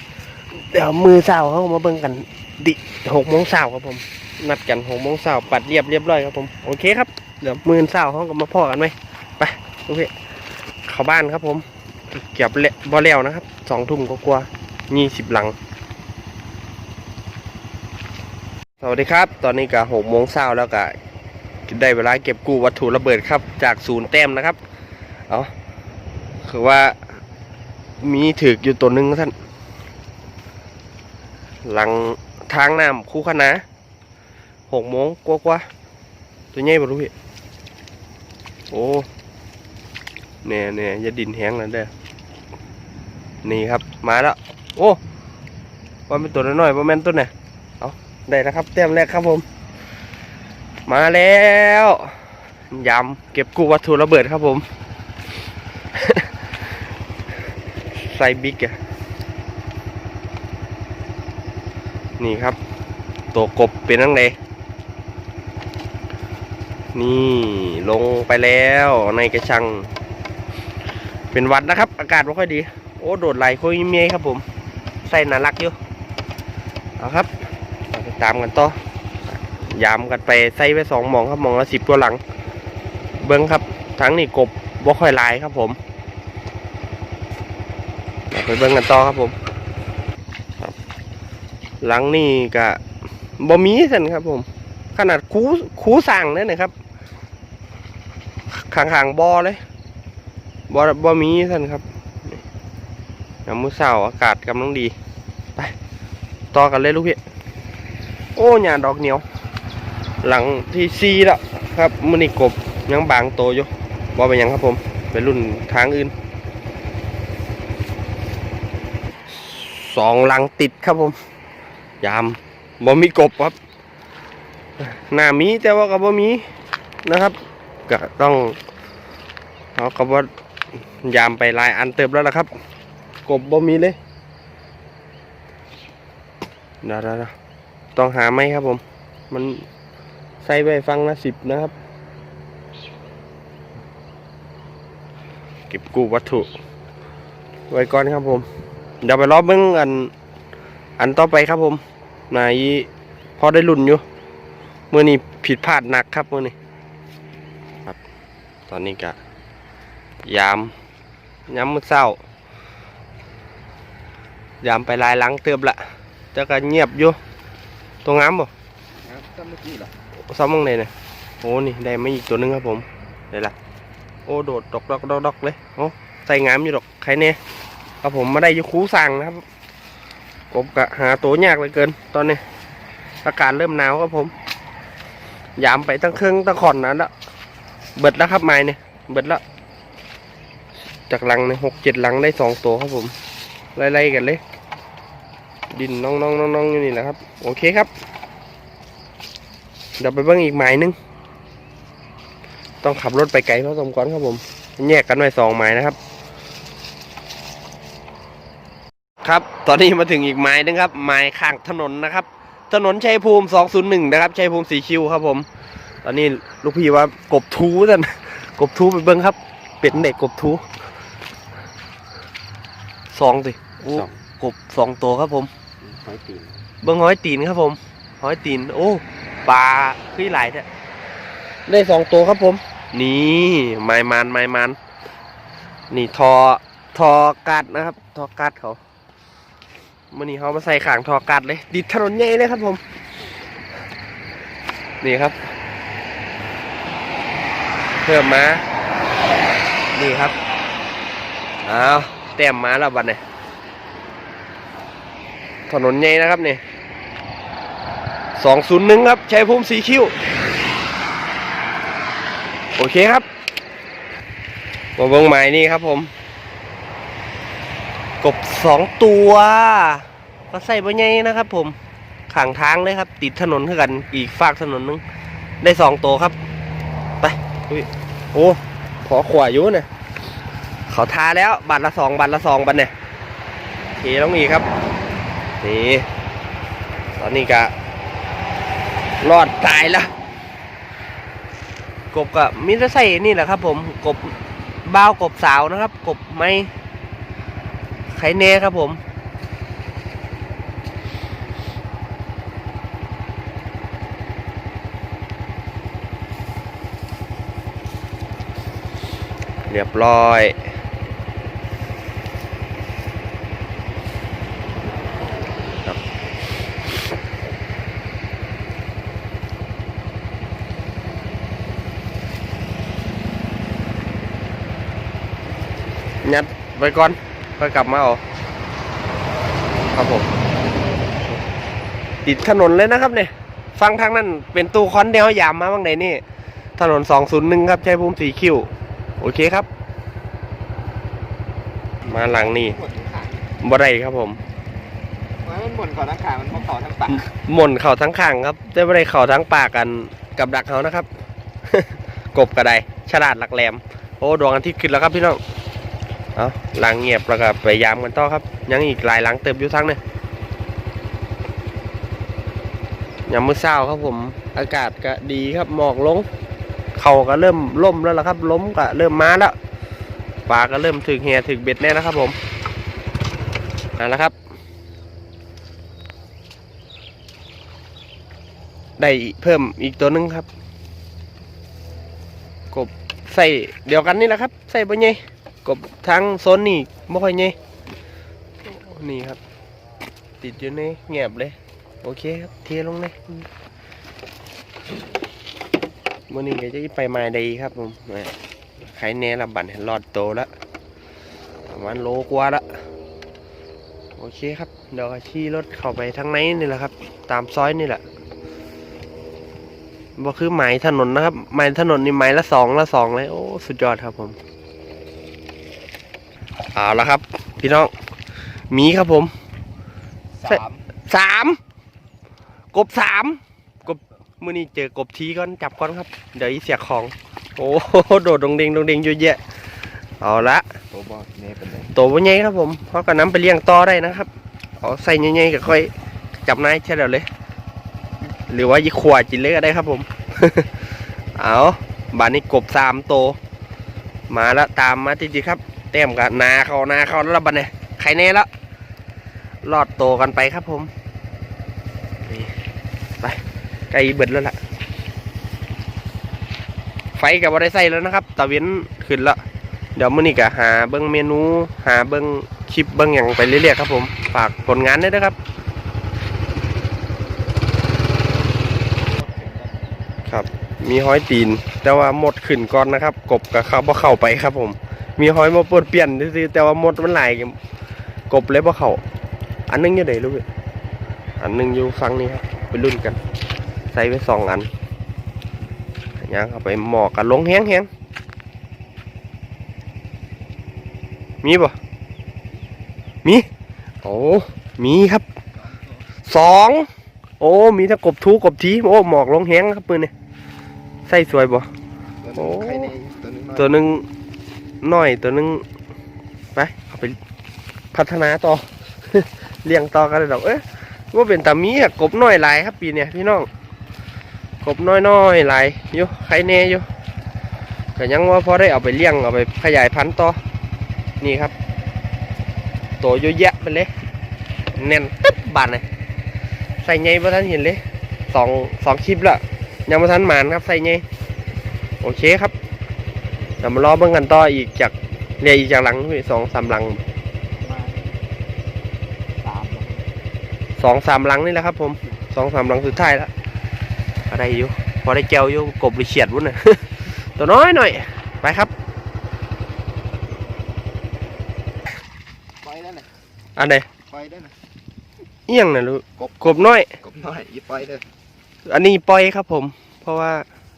เดี๋ยวมือเสาเขามาเบิ่งกัน ดิหกโมงเสาครับผม นัดกันหกโมงเสาปัดเรียบเรียบร้อยครับผม โอเคครับ เดี๋ยวมือเสาเขาก็มาพ่อกันไหม ไปโอเคเข้าบ้านครับผม เก็บเละบ่แล้วนะครับสองทุ่มก็กลัวยี่สิบหลัง สวัสดีครับ ตอนนี้ก็หกโมงเช้าแล้วก็ได้เวลาเก็บกู้วัตถุระเบิดครับ จากศูนย์แต้มนะครับ เอาคือว่ามีถืออยู่ตัวหนึงท่าน หลังทางน้ำคู่ขนาหกโมงกว่าๆตัวใหญ่บ่รู้พี่โอ้ เนี่ยเนี่ยอย่าดินแห้งแล้วเด้อนี่ครับมาแล้ว โอ้ว่าเป็นตัวน้อยๆว่าแม่นตัวไหนเอาได้แล้วครับแต้มแรกครับผม มาแล้วยำเก็บกู้วัตถุระเบิดครับผมใส่บิ๊กอะนี่ครับ ตัวกบเป็นนั่งเลยนี่ลงไปแล้วในกระชัง เป็นวัดนะครับ อากาศไม่ค่อยดี โอ้โดดไหลโคุยเมียครับผม ใส่น่ารักอยู่เอาครับตามกันต่อยามกันไปใส่ไปสองมองครับมองละสิบตัวหลัง เบิ้งครับทั้งนี่กบบ่ค่อยลายครับผมไปเบิ้งกันต่อครับผมหลังนี่ก็บ่มีสันครับผม ขนาดคูคูสั่งเลยนะครับข้างๆบอเลย บอบอมีสันครับน้ำมือเสาอากาศกำลังดี ไป ต่อกันเลยลูกพี่ โอ้หยาดอกเหนียว หลังที่ซีแล้วครับมือนี่กบยังบางโตอยู่บอไปนยังครับผม เป็นรุ่นทางอื่น สองหลังติดครับผม ยามบ่มีกบครับ หน้ามีแต่ว่าก็บ่มีนะครับ ก็ต้องเอาคำว่า ยามไปลายอันเติบแล้วนะครับ กบบ่มีเลยเดี๋ยวๆต้องหาไหมครับผม มันใส่ไปฟังละสิบนะครับ เก็บกู้วัตถุ ไว้ก่อนครับผม เดี๋ยวไปรอบเบิ้งอัน อันต่อไปครับผมนายพอได้ลุ่นอยู่เมื่อนี้ผิดพลาดหนักครับเมื่อนี้ครับ ตอนนี้ก็ ยามยามมื้อเช้ายามไปลายหลังเติบละแต่ก็เงียบอยู่ตัวงามบ่ครับก็เมื่อกี้หรอซ้อมมองไหนเนี่ยโอ้นี่ได้ไมาอีกตัวหนึงครับผมได้ละโอ้โดดดอกดอกดอกดอกเลยโอ้ใส่งามอยู่ดอกใครเนี่ยครับผมมาได้ยูคูสั่งนะครับกบกะหาตัวยากเหลือเกิน ตอนนี้อากาศเริ่มหนาวครับผม ยามไปตั้งเครื่องตั้งขอนนั้นล้วเบิดแล้วครับไม้เนี่ยเบิดแล้ว จากหลังเนี่ยหกเจ็ดหลังได้สองตัวครับผม ไล่ๆกันเลย ดินน้องๆน้องๆอยู่นี่แหละครับ โอเคครับ เดี๋ยวไปเบิ่งอีกไม้หนึง ต้องขับรถไปไกลพอสมควรครับผม แยกกันไว้สองไม้นะครับ ครับ ตอนนี้มาถึงอีกไม้หนึงครับไม้ข้างถนนนะครับ ถนนชัยภูมิ 201 นะครับชัยภูมิสีคิวครับผม ตอนนี้ลูกพี่ว่ากบทูท่านกบทูไปเบิ้งครับ เป็นเด็กกบทู สองสิโอ้สอง กบสองตัวครับผม หอยตีนเบิ้งหอยตีนครับผมหอยตีน โอ้ปลาขึ้นหลายแท้ได้สองตัวครับผม นี่ไม้มันไม้มัน นี่ทอทอกัดนะครับ ทอกัดเขามื่อนี้เขามาใส่ขางทอกัดเลยดิดถนนใหญ่เลยครับผม นี่ครับ เพิ่มมา นี่ครับอ้าว แต้มมาแล้วบัดเนี่ยถนนใหญ่นะครับเนี่ยสองศูนย์หนึ่งครับชัยภูมิสีคิ้ว โอเคครับมาเบิ้งหมายนี่ครับผม กบสองตัว ก็ใส่บใหญ่นะครับผมข้างทางเลยครับ ติดถนนเท่ากันอีกฝากถนนหนึง ได้สองตัวครับ ไปอุ้ยโอ้ขอขวาอยู่นี่ย เขาทาแล้วบัตรละสองบัตรละสองบัตรเนี่ยโอเคต้องมีครับ นี่ ตอนนี้ก็รอดตายแล้วกบกับมิตรใส่นี่แหละครับผมกบบ้าวกบสาวนะครับ กบไม่ไข่แน่ครับผมเรียบร้อย ยัดไว้ก่อนค่อยกลับมาเอาครับผมติดถนนเลยนะครับเนี่ยฟังทางนั้นเป็นตู้คอนเดียวยามมาบ้างไหนนี่ ถนนสองศูนย์หนึ่งครับใช้ภูมิสีคิวโอเคครับ มาหลังนี่หมดทั้งขาบ่ได้ครับผมมันหมดก่อนทั้งขามันพอขอทั้งปากหม่นเข่าทั้งข้างครับได้บ่ได้เข่าทั้งปากกันกับดักเขานะครับ กบกระไดฉลาดหลักแหลม โอ้ดวงอาทิตย์ขึ้นแล้วครับพี่น้อง เอาหลังเงียบแล้วก็ไปยามกันต่อครับ ยังอีกหลายหลังเติมอยู่ทั้งเนี่ยยามมื้อเช้าครับผม อากาศก็ดีครับหมอกลง เขาก็เริ่มล่มแล้วล่ะครับล้มก็เริ่มมาแล้วปลาก็เริ่มถึงแหถึงเบ็ดแน่นะครับผมเอาละครับ ได้เพิ่มอีกตัวหนึงครับ กบใส่เดียวกันนี่แหละครับ ใส่บนใหญ่ กบทางโซนนี่ไม่ค่อยใหญ่นี่ครับ ติดอยู่ในแงบเลย โอเคครับ เทลงเลยมื่อนี้ก็จะไปไม้ใดครับผมแหม่ไข่แน่ละบันรอดโตแล้วประมาณโลกว่าละโอเคครับเดี๋ยวขี่รถเข้าไปทางไหนนี่แหละครับ ตามซอยนี่แหละบ่คือไม้ถนนนะครับไม้ถนนนี่ไม้ละสองละสองเลย โอ้ สุดยอดครับผม เอาละครับ พี่น้องมีครับผมสามสามกบสามกบมื่อนี้เจอกบทีก่อนจับก่อนครับ เดี๋ยวอีเสียของ โอ้โหโดดดงเดงดงเดงเยอะแยะเอาละโตัวบอลเน่เป็นเลยตัวใหญ่ครับผมเพราะก็น้ำไปเลี้ยงต่อได้นะครับเอาใส่ใหญ่ๆก็ค่อยจับนายแค่เดียวเลย หรือว่ายีขวดจินเลยก็ได้ครับผม เอาบานนี้กบสามโตวมาแล้วตามมาจริงๆครับ เต็มกับนาเขานาเขาแล้วบันเนี่ยใครแน่แล้วรอดโตกันไปครับผมนี่ไปไกลเบิดแล้วล่ะ ไฟกับว่าได้ใส่แล้วนะครับตะเวนขึ้นล้วเดี๋ยวมื้อนี้ก็หาเบิ้งเมนู หาเบิ้งคลิปเบิ้งอย่างไปเรื่อยๆครับผมฝากผลงานด้วยนะครับครับมีห้อยตีน แต่ว่าหมดขึ้นก่อนนะครับ กบกับเขาบ่เข้าไปครับผม มีหอยมาปวดเปลี่ยนซื่อแต่ว่าหมดมันหลายกบเลยบ่เขาอันหนึงอยู่ไหนลูกเอ้ยอันหนึงอยู่ฟังนี้ครับไปรุ่นกัน ใส่ไปสองอันย่างเข้าไปหมอกกันลงแห้งๆมีป่ะมี โอ้ มีครับ สอง โอ้ มีทั้งกบทูกบทีโอ้ หมอกลงแห้งครับมือนี่ยใส่สวยบ่ โอ้ ตัวหนึง หนึ่งน้อยตัวนึงไปเอาไปพัฒนาต่อเลี้ยงต่อกันเลยดอกเอ๊ะว่าเป็นตามีอะกบน้อยหลายครับปีเนี้ยพี่น้องกบน้อยน้อยหลายอยู่ใครแน่อยู่ก็ยังว่าพอได้เอาไปเลี้ยงเอาไปขยายพันธุ์ต่อนี่ครับโตเยอะแยะไปเลยแน่นตึ๊บบานเลยใส่ไงบ่ทันเห็นเลยสองสองคลิปละยังบ่ทันหมานครับใส่ไงโอเคครับ เดี๋ยวมารอเบิ่งกันต่ออีกจากเรียอีกจากหลังพี่สองสามหลังมาสามแล้วสองสามหลังนี่แหละครับ ผมสองสามหลังสุดท้ายแล้วอะไรอยู่พอได้แก้วอยู่กบหรือเฉียดวุ้นน่ะตัวน้อยหน่อย ไปครับปล่อยได้น่ะอันไหนปล่อยได้น่ะเอียงน่ะลูกกบกบน้อย กบน้อยอย่าปล่อยเด้ออันนี้ปล่อยครับผม เพราะว่าหน่อยครับ